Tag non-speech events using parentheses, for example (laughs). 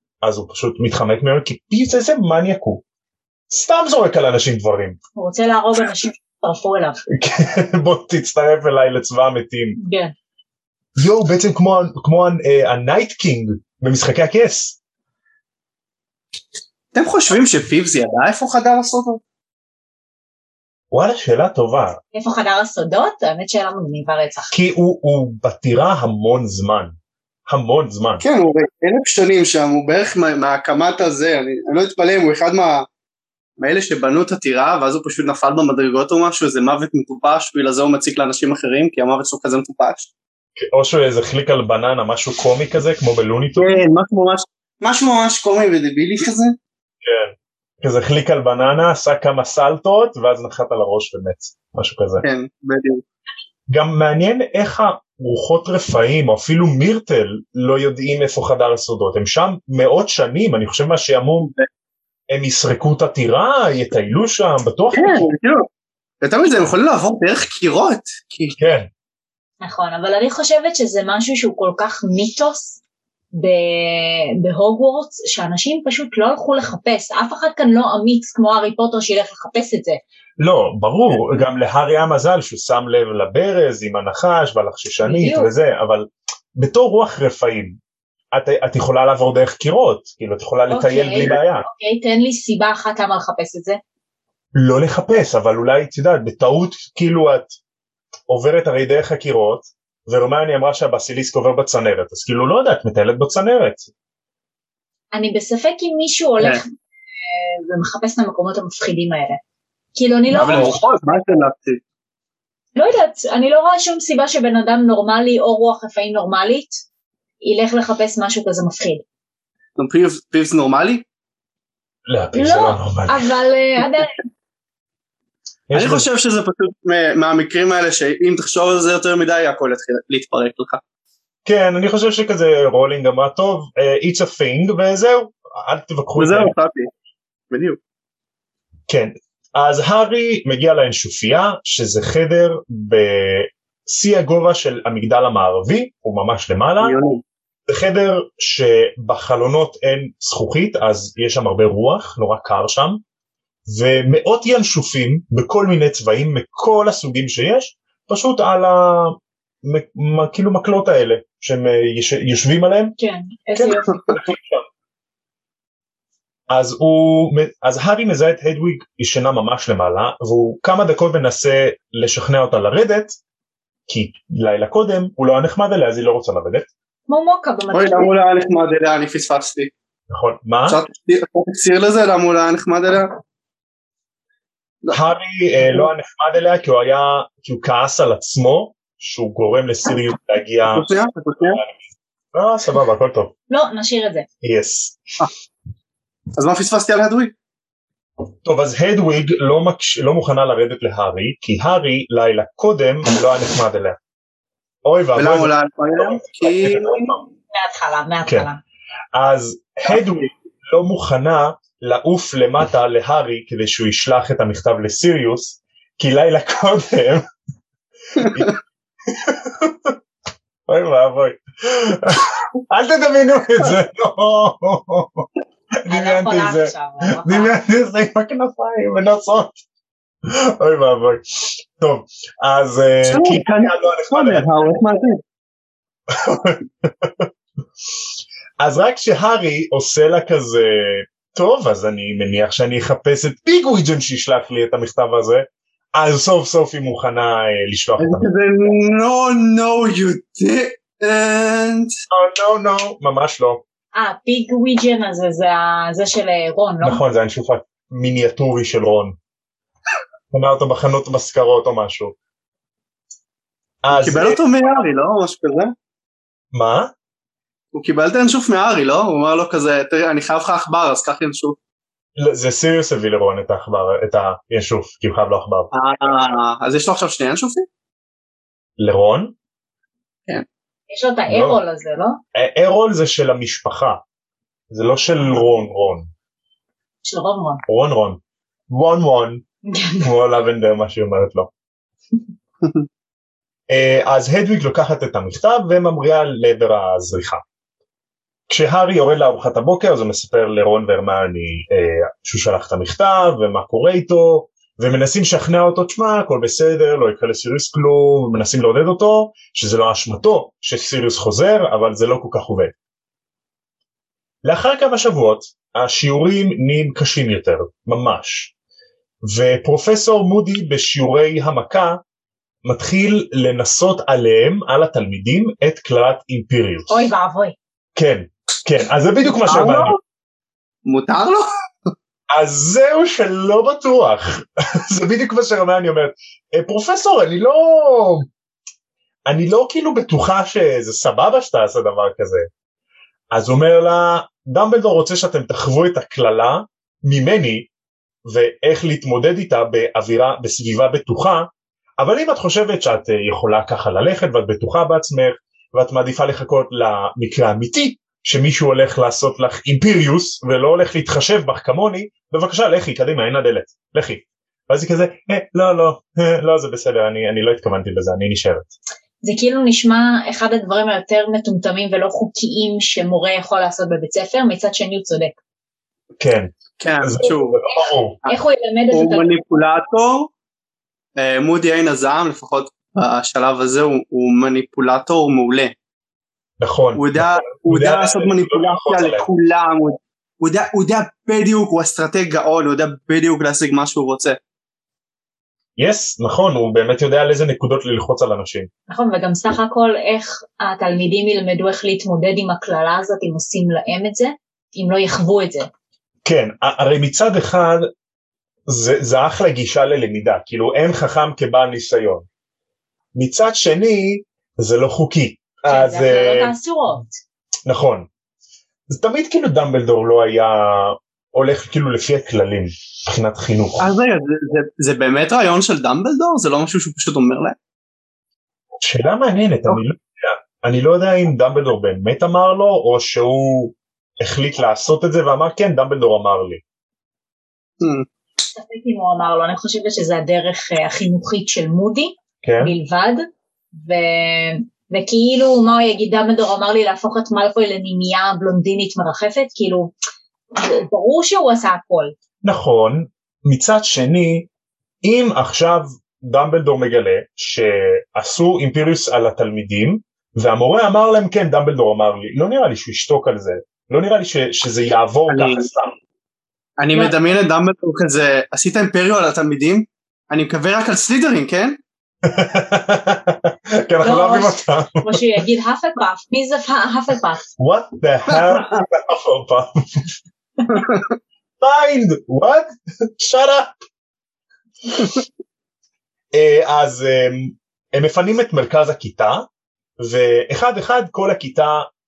אז הוא פשוט מתחמק ממנו כי פיבס איזה מניאק הוא סתם זורק על אנשים דברים (laughs) הוא רוצה להרוג אנשים שהצטרפו אליו. כן, בוא תצטרף אליי לצבא המתים כן. יואו בעצם כמו, כמו אה, הנייט קינג במשחקי הכס אתם חושבים שפיבס ידע איפה חדר הסודות? וואלה שאלה טובה איפה חדר הסודות? האמת שאלה מגניבה רצח. כי הוא, הוא בטירה המון זמן. המון זמן. כן, הוא הרי אלף שנים שם, הוא בערך מה- מהקמת הזה, אני אני לא אתפלא אם הוא אחד מה... מאלה שבנו את הטירה, ואז הוא פשוט נפל במדרגות או משהו, איזה מוות מטופש, בגלל זה הוא מציק לאנשים אחרים, כי המוות שלו כזה מטופש. או שהוא איזה חליק על בננה, משהו קומי כזה, כמו בלוניטון. כן, משהו ממש... משהו ממש קומי ודבילי כזה. כזה חליק על בננה, עשה כמה סלטות, ואז נחת על הראש ומת. משהו כזה. כן, בדיוק. גם מעניין איך הרוחות רפאים, או אפילו מירטל, לא יודעים איפה חדר הסודות. הם שם מאות שנים, אני חושב מהשעמום. הם יסרקו את הטירה, יטיילו שם, בטוח. כן, בדיוק. יותר מזה, הם יכולים לעבור דרך קירות. כי כן. נכון, אבל אני חושבת שזה משהו שהוא כל כך מיתוס ב- בהוגוורטס, שאנשים פשוט לא הלכו לחפש. אף אחד כאן לא אמיץ כמו הארי פוטר שילך לחפש את זה. לא, ברור, גם להארי היה מזל שהוא שם לב לברז עם הנחש והלחששנית בדיוק. וזה, אבל בתור רוח רפאים, את, את יכולה לעבור דרך קירות, כאילו את יכולה לטייל אוקיי. בלי בעיה. אוקיי, תן לי סיבה אחת למה לחפש את זה. לא לחפש, אבל אולי, את יודעת, בטעות כאילו את עוברת הרי דרך הקירות, ורומני אמרה שהבסיליסק עובר בצנרת, אז כאילו לא יודעת, מטיילת בצנרת. אני בספק אם מישהו הולך כן. אה, ומחפש את המקומות המפחידים האלה. כאילו, אני לא אבל הם רואה- רוחות, מה יש להם להפסיד? לא יודעת, אני לא רואה שום סיבה שבן אדם נורמלי או רוח רפאים נורמלית ילך לחפש משהו כזה מפחיד. גם פיבס- פיבס נורמלי? להפיל זה לא, לא נורמלי. אבל אה, עדיין, יש אני בזה- חושב שזה פשוט מ- מהמקרים האלה שאם תחשוב על זה יותר מדי הכל יתחיל להתפרק לך. כן, אני חושב שכזה רולינג אמרה, טוב, אה, it's a thing, וזהו, אל תבקחו את זה. וזהו, פאפי. בדיוק. כן, אז הארי מגיע לאנשופיה, שזה חדר בשיא הגובה של המגדל המערבי, הוא ממש למעלה, הגיוני. זה חדר שבחלונות אין זכוכית, אז יש שם הרבה רוח, נורא קר שם, ומאות ינשופים בכל מיני צבעים, מכל הסוגים שיש, פשוט על ה... מ- מ- כאילו מקלות האלה, שהם אה, יש- יושבים עליהם, כן, איזה כן. יופי. אז הוא, אז הארי מזהה את הדוויג ישנה ממש למעלה, והוא כמה דקות מנסה לשכנע אותה לרדת, כי לילה קודם הוא לא היה נחמד אליה אז היא לא רוצה לרדת, כמו מוקה אוי, במטרה. למה הוא לא היה נחמד אליה? אני פספסתי. נכון? מה? אה. אפשר תקציר- אפשר תקציר לזה? למה הוא לא היה נחמד אליה? הארי אה, לא היה נחמד אליה כי הוא היה, כי הוא כעס על עצמו, שהוא גורם לסיריוס להגיע, (laughs) פשוט שנייה, פשוט שנייה. אה סבבה הכל טוב, לא, נשאיר את זה. יס. אז מה פספסתי על הדווי? אה, טוב אז הדוויג לא, מקש... לא מוכנה לרדת להארי, כי הארי לילה קודם לא היה נחמד אליה. אוי ולמה הוא ואבוי. (laughs) לא היה נחמד אליה? כי... מההתחלה, מההתחלה. כן. אז הדוויג לא מוכנה לעוף למטה להארי כדי שהוא ישלח את המכתב לסיריוס, כי לילה קודם... אוי ואבוי. אל תדמיינו את זה, לא. אני לא דמיינתי יכולה את זה. עכשיו, אני לא יכולה. דמיינתי את זה עם הכנפיים ונוצות. אוי ואבוי. טוב, אז... אה, בסדר, כי- אה. כאן- לא, נחמד, כן. אז רק כשהארי עושה לה כזה טוב אז אני מניח שאני אחפש את פיגוויג'ן שישלח לי את המכתב הזה אז סוף סוף היא מוכנה אה, לשלוח את המכתב. No, no, you didn't. לא, לא, לא, ממש לא. אה, פיג וויג'ן הזה, זה ה- זה של אה, רון, לא? נכון זה הנשוף המיניאטורי של רון. (laughs) קנה אותו בחנות מזכרות או משהו. אז... קיבל אותו מארי, לא? משהו כזה? מה? הוא קיבל את האנשוף מארי, לא? הוא אמר לו כזה, תראה, אני חייב לך עכבר, אז קח לי אנשוף. לא, זה סיריוס הביא לרון את העכבר, את הינשוף, כי הוא חייב לו עכבר. אה, אז יש לו עכשיו שני אנשופים? לרון? יש לו את הארול הזה, לא? אה, ארול זה של המשפחה. זה לא של רון רון. של רון רון. רון רון. וון וון. כמו לבנדר מה שהיא אומרת לו. אה, אז הדוויג לוקחת את המכתב וממריאה לעבר הזריחה. כשהארי יורד לארוחת הבוקר אז הוא מספר לרון והרמני אה, שהוא שלח את המכתב ומה קורה איתו ומנסים לשכנע אותו תשמע הכל בסדר לא יקרה לסיריוס כלום מנסים לעודד אותו שזה לא אשמתו שסיריוס חוזר אבל זה לא כל כך עובד. לאחר כמה שבועות השיעורים נהיים קשים יותר ממש ופרופסור מודי בשיעורי המכה מתחיל לנסות עליהם, על התלמידים, את קללת אימפיריוס. אוי ואבוי. כן, כן, אז זה בדיוק אה, מה שאמרנו. לא? מותר לו? אז זהו שלא בטוח. (laughs) זה בדיוק מה שרמני אומרת. "אה, פרופסור, אני לא... אני לא כאילו בטוחה שזה סבבה שאתה עושה דבר כזה. אז הוא אומר לה, דמבלדור רוצה שאתם תחוו את הקללה ממני, ואיך להתמודד איתה באווירה, בסביבה בטוחה, אבל אם את חושבת שאת אה, יכולה ככה ללכת ואת בטוחה בעצמך, ואת מעדיפה לחכות למקרה האמיתי, שמישהו הולך לעשות לך אימפיריוס ולא הולך להתחשב בך כמוני, בבקשה לכי קדימה אין לדלת, לכי. ואז היא כזה, אה, לא לא, אה, לא זה בסדר, אני, אני לא התכוונתי לזה, אני נשארת. זה כאילו נשמע אחד הדברים היותר מטומטמים ולא חוקיים שמורה יכול לעשות בבית ספר, מצד שני הוא צודק. כן, כן, אז שוב. זה לא ברור. איך הוא ילמד את הוא התלמיד? מניפולטור. אה, מודי עין הזעם, לפחות בשלב הזה, הוא- הוא מניפולטור מעולה. נכון. הוא יודע, הוא יודע לעשות מניפולציה לכולם, הוא- הוא יודע- הוא יודע בדיוק, הוא אסטרטג גאון, הוא יודע בדיוק להשיג מה שהוא רוצה. יס, נכון, הוא באמת יודע על איזה נקודות ללחוץ על אנשים. נכון, וגם סך הכל איך התלמידים ילמדו איך להתמודד עם הקללה הזאת, אם עושים להם את זה, אם לא יחוו את זה. כן, ה- הרי מצד אחד זה, זה אחלה גישה ללמידה, כאילו אין חכם כבעל ניסיון. מצד שני, זה לא חוקי. אז... שזה אה, הקללות האסורות. נכון. זה תמיד כאילו דמבלדור לא היה הולך כאילו לפי הכללים מבחינת חינוך. אז רגע, זה- זה- זה באמת רעיון של דמבלדור? זה לא משהו שהוא פשוט אומר להם? שאלה מעניינת, אני לא יודע. אני לא יודע אם דמבלדור באמת אמר לו, או שהוא החליט לעשות את זה ואמר כן, דמבלדור אמר לי. Hmm, ספק אם הוא אמר לו, אני חושבת שזה הדרך אה, החינוכית של מודי כן? בלבד, ו... וכאילו, מה הוא יגיד, דמדור אמר לי להפוך את מאלפוי לנימייה בלונדינית מרחפת, כאילו, ברור שהוא עשה הכל. נכון. מצד שני, אם עכשיו דמבלדור מגלה שעשו אימפיריוס על התלמידים, והמורה אמר להם כן, דמבלדור אמר לי, לא נראה לי שהוא ישתוק על זה. לא נראה לי ש, שזה יעבור אני- ככה סתם. (laughs) אני לא. מדמיין את דמבלדור כזה, עשית אימפריו על התלמידים? אני מקווה רק על סלידרין, כן? כי אנחנו לא, לא אוהבים ממש. אותם. כמו שהוא יגיד, האפלפאף, מי זה האפלפאף? What the hell? Hufflepuff. Find what? shut up. (laughs) אה, אז אה, הם מפנים את מרכז הכיתה ואחד אחד כל הכיתה